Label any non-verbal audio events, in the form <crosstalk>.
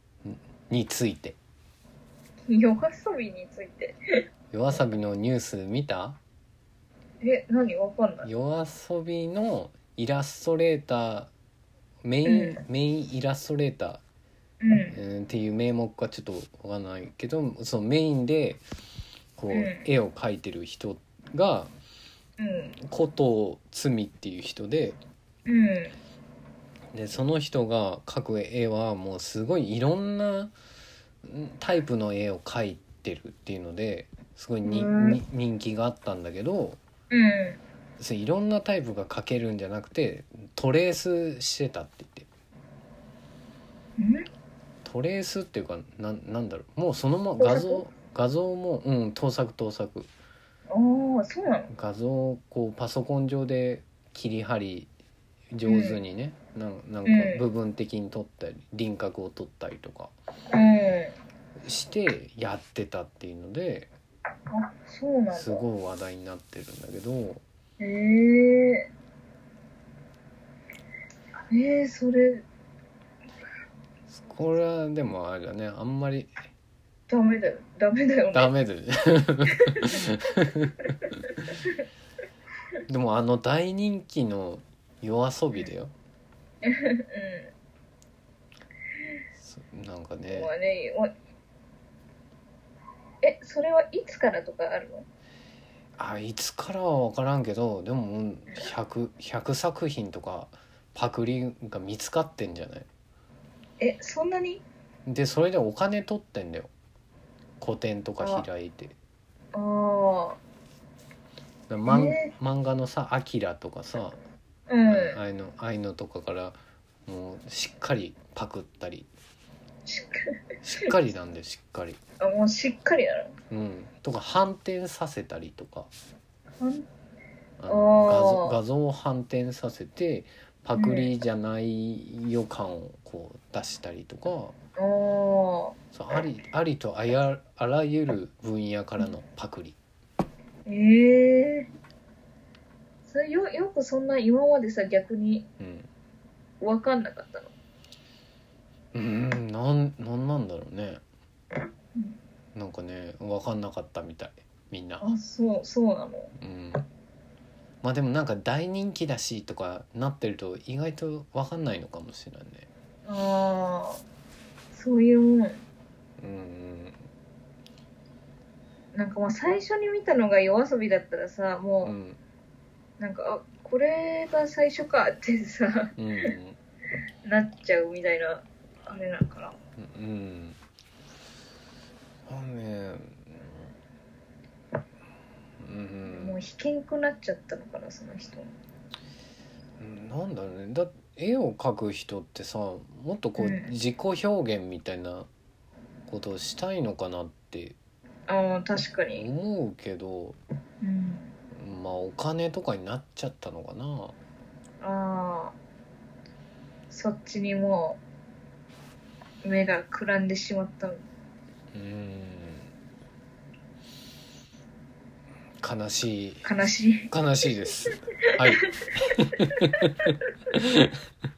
について夜遊びについて。夜遊びのニュース見たえ、何わかんない。夜遊びのイラストレーターメイン、うんメインイラストレータうんー、。うんっていう名目かちょっとわかんないけどそのメインでこう、うん絵を描いてる人がうん。古藤罪っていう人でうん。でその人が描く絵はもうすごいいろんなうんタイプの絵を描いてるっていうのですごいに、うんに人気があったんだけど。うん。そういろんなタイプが描けるんじゃなくてトレースしてたって言ってうんトレースっていうかなんなんだろうもうそのまま画盗像画像もうん盗作盗作ああ、そうなの画像をこうパソコン上で切り張り上手にね、なんなんかうん部分的に撮ったり輪郭を取ったりとかうん。してやってたっていうのであ、そうなんだ。すごい話題になってるんだけどええー。えー、それ、これはでもあれだねあんまりダメだよ。ダメだよね。ダメだよね <laughs> でもあの大人気の夜遊びだようそなんかん。ねまあね、おえ、それはいつからとかあるのあいつからは分からんけどでももう 100, 100作品とかパクリが見つかってんじゃないえ、そんなにでそれでお金取ってんだよ個展とか開いてああ。だ漫え漫画のさ「アキラとかさ、うん。ああいうのああいうのとかからもうしっかりパクったりしっかりしっかりなんでしっかり。あ、もうしっかりなの。うん、とか反転させたりとかほんあの画あ像ー画像を反転させてパクリじゃない予感をこう出したりとか、ああ。そうありありとあやあらゆる分野からのパクリええそれよよくそんな今までさ逆にうん、分かんなかったのうん、なんなんなんだろうねなんかね分かんなかったみたいみんな、あそうそうなのうん、まあでもなんか大人気だしとかなってると意外と分かんないのかもしれないねああそういうもんうんなんかまあ最初に見たのが夜遊びだったらさうんうもんうなんかあこれが最初かってさ <laughs> うんうんなっちゃうみたいなあれなのかなうん。まあね。う。もうん引けんくなっちゃったのかなその人なんだろうね。だ絵を描く人ってさ、もっとこううん自己表現みたいなことをしたいのかなってああ確かに思うけど、うんまあお金とかになっちゃったのかな。ああそっちにもう目がくらんでしまったのうん。悲しい。悲しい悲しいです。はい。